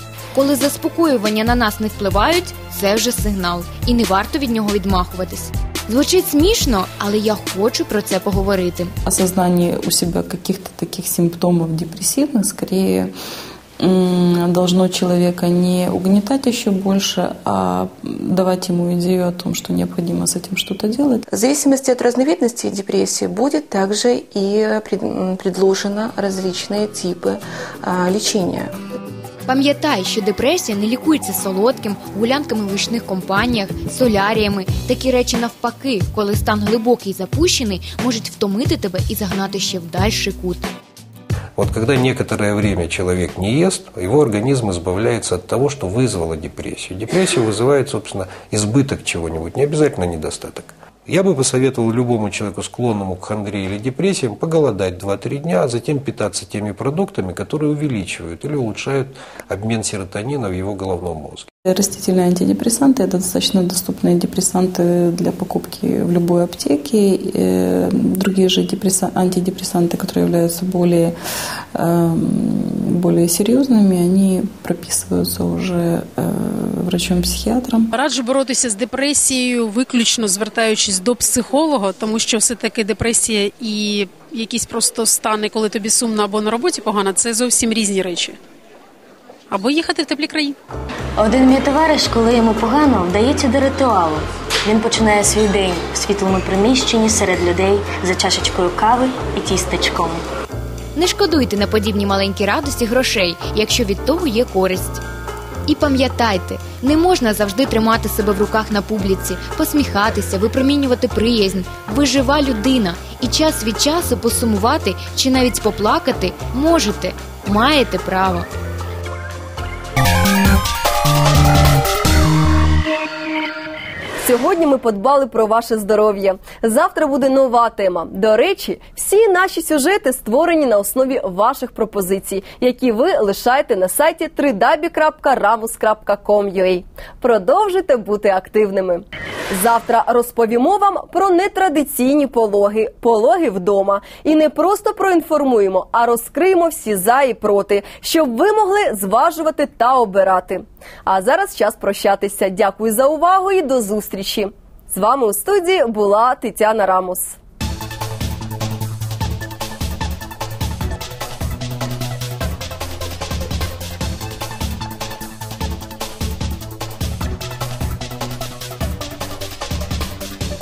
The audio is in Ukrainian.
Коли заспокоювання на нас не впливають, це вже сигнал, і не варто від нього відмахуватись. Звучить смішно, але я хочу про це поговорити. Осознание у себя каких-то таких симптомов депрессивных скорее м, должно человека не угнетать еще больше, а давать ему идею о том, что необходимо с этим что-то делать. В зависимости от разновидности депрессии будет также и предложено различные типы а, лечения. Пам'ятай, що депресія не лікується солодким, гулянками в вишних компаніях, соляріями. Такі речі навпаки, коли стан глибокий і запущений, можуть втомити тебе і загнати ще в дальший кут. Вот когда некоторое время человек не ест, его организм избавляется от того, что вызвало депрессию. Депрессию вызывает, собственно, избыток чего-нибудь, не обязательно недостаток. Я бы посоветовал любому человеку, склонному к хандре или депрессиям, поголодать 2-3 дня, а затем питаться теми продуктами, которые увеличивают или улучшают обмен серотонина в его головном мозге. Э, растительные антидепрессанты – это достаточно доступные депрессанты для покупки в любой аптеке. Э, другие же антидепрессанты, которые являются более, более серьезными, они прописываются уже э, врачом-психіатром. Раджу боротися з депресією, виключно звертаючись до психолога, тому що все таки депресія і якісь просто стани, коли тобі сумно або на роботі погано, це зовсім різні речі. Або їхати в теплі країни. Один мій товариш, коли йому погано, вдається до ритуалу. Він починає свій день в світлому приміщенні серед людей за чашечкою кави і тістечком. Не шкодуйте на подібні маленькі радості грошей, якщо від того є користь. І пам'ятайте, не можна завжди тримати себе в руках на публіці, посміхатися, випромінювати приязнь. Ви жива людина, і час від часу посумувати чи навіть поплакати можете, маєте право. Сьогодні ми подбали про ваше здоров'я. Завтра буде нова тема. До речі, всі наші сюжети створені на основі ваших пропозицій, які ви лишаєте на сайті www.ramus.com.ua. Продовжуйте бути активними. Завтра розповімо вам про нетрадиційні пологи, пологи вдома. І не просто проінформуємо, а розкриємо всі за і проти, щоб ви могли зважувати та обирати. А зараз час прощатися. Дякую за увагу і до зустрічі. З вами у студії була Тетяна Рамус.